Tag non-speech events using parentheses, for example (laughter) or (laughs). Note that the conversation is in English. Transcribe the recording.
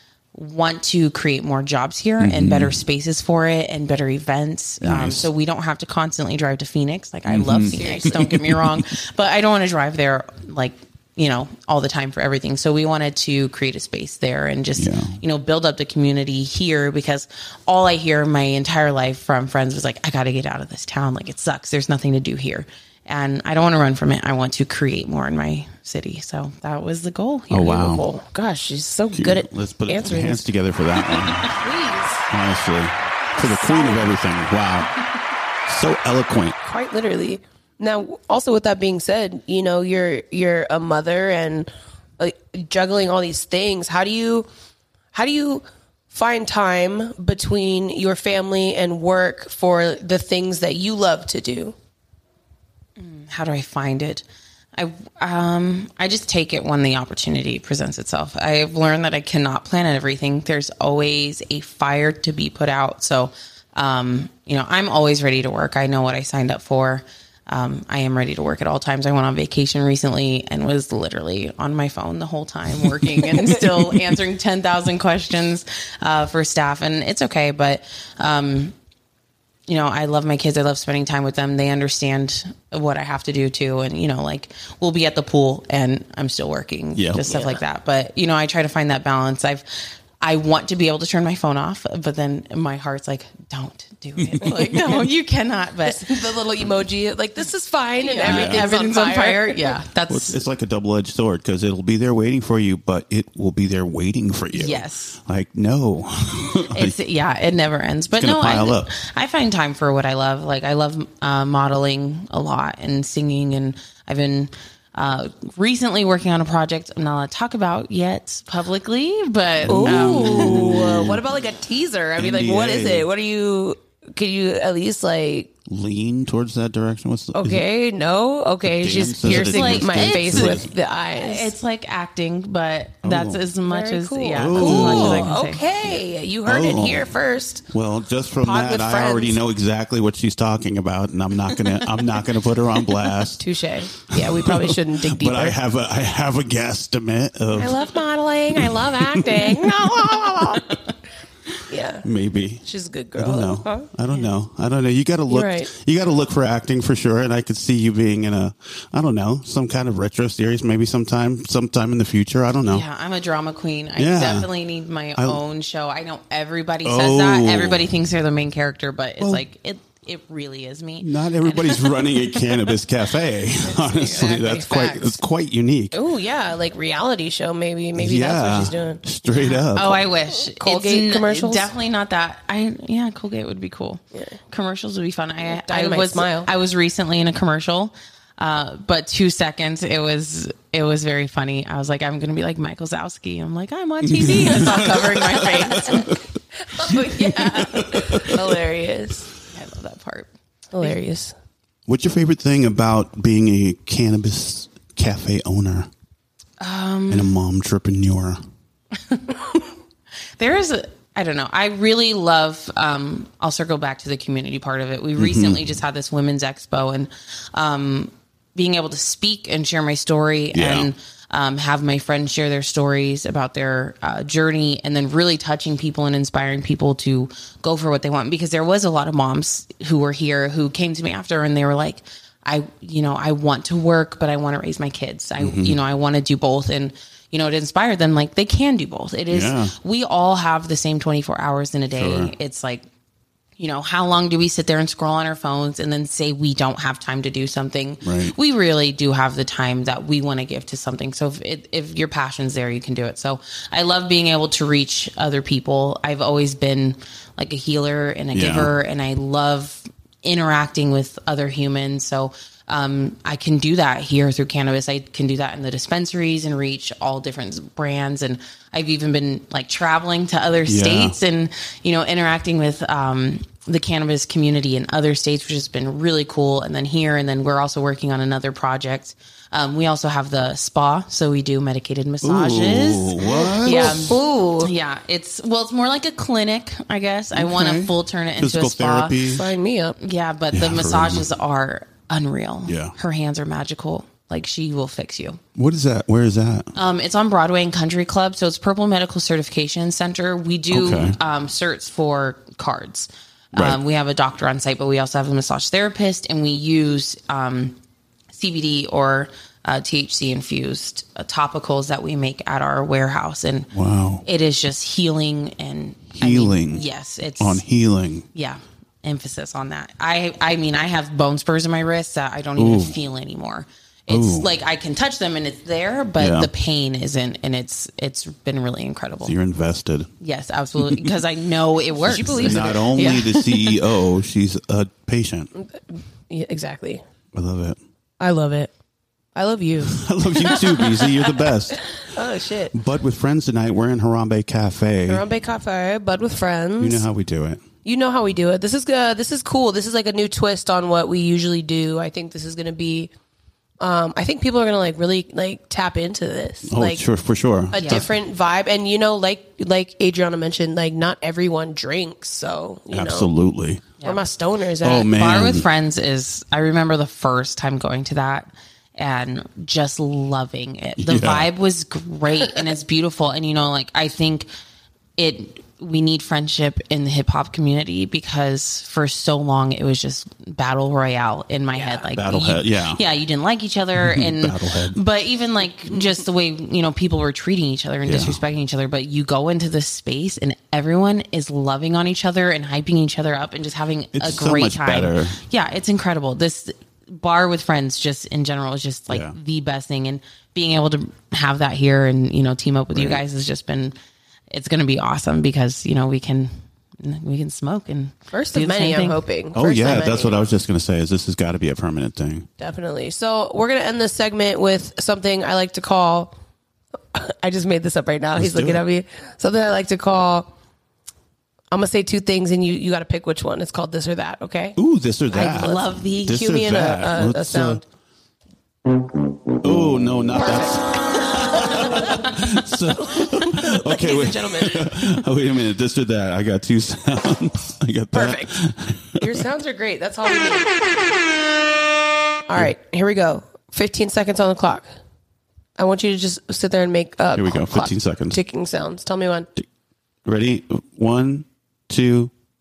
want to create more jobs here and better spaces for it and better events. Um, Mm-hmm. Nice. Mm-hmm. so we don't have to constantly drive to Phoenix. Like I love Phoenix. Don't get (laughs) me wrong, but I don't want to drive there like you know all the time for everything. So we wanted to create a space there and just Yeah. you know build up the community here because all I hear my entire life from friends was like I got to get out of this town. Like it sucks. There's nothing to do here. And I don't want to run from it. I want to create more in my city. So that was the goal. Here. Oh, wow. Beautiful. Gosh, she's so good at Let's put answering hands this. together for that (laughs) one. Honestly, Please, for the queen of everything. Wow, so eloquent. quite literally. Now, also with that being said, you know you're you're a mother and uh, juggling all these things. How do you how do you find time between your family and work for the things that you love to do? how do I find it? I um I just take it when the opportunity presents itself. I've learned that I cannot plan at everything. There's always a fire to be put out. So um, you know, I'm always ready to work. I know what I signed up for. Um, I am ready to work at all times. I went on vacation recently and was literally on my phone the whole time working and still answering 10,000 questions uh, for staff. And it's okay, but you know, I love my kids. I love spending time with them. They understand what I have to do too. And, you know, like we'll be at the pool and I'm still working. Yeah. Just stuff Yeah. like that. But, you know, I try to find that balance. I've, I want to be able to turn my phone off, but then my heart's like, don't do (laughs) it. Like, no, you cannot. But The little emoji, like this is fine, and everything's, everything's on fire. Yeah. Well, That's It's, it's like a double edged sword because it'll be there waiting for you, but it will be there waiting for you. Yes. Like, no. it's yeah it never ends but gonna no I, pile up. I find time for what i love like i love uh, modeling a lot and singing and i've been uh, recently working on a project i'm not allowed to talk about yet publicly but um, Ooh, uh, what about like a teaser? I mean, like, what is NDA. it? What are you? Could you at least like? Lean towards that direction. What's Oh. the, is it- Okay, no, okay. The She's damn piercing sensitive my skin face sensitive. with the eyes. it's like acting but that's Oh. as much Very as cool. yeah that's Ooh. as much as i can say okay, you heard it Oh. here first. Well, just from Pod that, with I already friends. know exactly what she's talking about, and I'm not gonna. I'm not gonna put her on (laughs) blast. Touche. Yeah, we (laughs) probably shouldn't dig deeper. But I have a. I have a guesstimate I of love modeling. I love acting. (laughs) yeah, maybe. she's a good I don't girl. know. I don't know. I don't know. You got to look. right. You got to look for acting for sure. And I could see you being in a. I don't know. Some kind of retro series, maybe sometime, sometime in the future. I don't know. Yeah, I'm a drama queen. I Yeah. definitely need my own show. I know everybody says Oh. that. Everybody thinks they're the main character, but it's like it it really is me. Not everybody's running a cannabis cafe. Honestly, (laughs) exactly that's quite facts. that's quite unique. Oh yeah, like reality show. Maybe maybe that's what she's doing. straight up. Oh, I wish Colgate It's n- commercials? Definitely not that. I yeah, Colgate would be cool. Commercials would be fun. I I Dynamite was smile. I was recently in a commercial, uh, but two seconds. It was it was very funny. I was like, I'm gonna be like Michael Zowski. I'm like, I'm on TV. I saw covering my face. (laughs) (laughs) Oh yeah, hilarious, I love that part. hilarious. What's your favorite thing about being a cannabis cafe owner Um, and a mom entrepreneur? there is a I don't know. I really love. Um, I'll circle back to the community part of it. We Mm-hmm. recently just had this women's expo, and um, being able to speak and share my story Yeah. and um, have my friends share their stories about their uh, journey, and then really touching people and inspiring people to go for what they want. Because there was a lot of moms who were here who came to me after, and they were like, "I, you know, I want to work, but I want to raise my kids. I, Mm-hmm. you know, I want to do both." And you know, it inspired them like they can do both. It is Yeah. we all have the same 24 hours in a day. Sure. It's like, you know, how long do we sit there and scroll on our phones and then say we don't have time to do something? Right. We really do have the time that we want to give to something. So if, it, if your passion's there, you can do it. So I love being able to reach other people. I've always been like a healer and a Yeah. giver, and I love interacting with other humans. So um, I can do that here through cannabis. I can do that in the dispensaries and reach all different brands. And I've even been like traveling to other Yeah. states and, you know, interacting with um, the cannabis community in other states, which has been really cool. And then here, and then we're also working on another project. Um, we also have the spa. So we do medicated massages. Ooh, what? Um, Yeah. Ooh, Yeah, it's well, it's more like a clinic, I guess. I want to full turn it into Physical a spa. therapy. sign me up. Yeah, but Yeah, the for massages are unreal. Yeah. her hands are magical. Like she will fix you. What is that? Where is that? Um, it's on Broadway and Country Club, so it's Purple Medical Certification Center. We do Okay. um, certs for cards. Right. Um, we have a doctor on site, but we also have a massage therapist, and we use um, CBD or uh, THC infused uh, topicals that we make at our warehouse. And Wow. it is just healing and I mean, Healing. yes, it's On healing. yeah. Emphasis on that. I I mean, I have bone spurs in my wrist that I don't even feel anymore. It's Ooh. like I can touch them and it's there, but Yeah. the pain isn't, and it's it's been really incredible. You're invested. Yes, absolutely, because I know it works. She believes in Not it. only Yeah. the (laughs) CEO, she's a patient. Yeah, exactly. I love it. (laughs) I love it. I love you. I love you (laughs) too, BZ. You're the best. oh shit. But with friends tonight, we're in Harambe Cafe. Harambe Cafe, bud with friends. You know how we do it. you know how we do it. This is uh, this is cool. This is like a new twist on what we usually do. I think this is going to be. Um, I think people are going to like really like tap into this, Oh, like sure, for sure. a different vibe. And you know, like like Adriana mentioned, like not everyone drinks, so you know, Absolutely. where my stoners at. Oh man. Bar with friends is. I remember the first time going to that and just loving it. The Yeah. vibe was great and it's beautiful. And you know, like I think it. We need friendship in the hip hop community because for so long it was just battle royale in my head. Like Battle you- head, yeah. yeah, you didn't like each (laughs) other, and Battle head. but even like just the way you know people were treating each other and Yeah. disrespecting each other. But you go into this space and everyone is loving on each other and hyping each other up and just having It's a so great much time. better. Yeah, it's incredible. This bar with friends, just in general, is just like Yeah. the best thing. And being able to have that here and you know team up with you guys has just been it's going to be awesome because you know we can we can smoke and First do of the many, same I'm thing. hoping. Oh First yeah, of that's many. what I was just gonna say. Is this has got to be a permanent thing? Definitely. So we're gonna end this segment with something I like to call. (laughs) I just made this up right now. He's do looking it. at me. Something I like to call. I'm gonna say two things, and you you got to pick which one. It's called this or that. Okay. Ooh, this or that. love the this cue or me in a- that. a- a Let's, uh, sound. oh no, not that. (laughs) so, (laughs) okay, wait, Ladies and gentlemen, (laughs) oh, wait a minute. This or that. I got two (laughs) sounds. I got that. perfect. Your sounds are great. That's all (laughs) we need. All right, here we go. 15 seconds on the clock. I want you to just sit there and make uh, Here we go, clock 15 seconds. ticking sounds. Tell me when. Ready? One, two,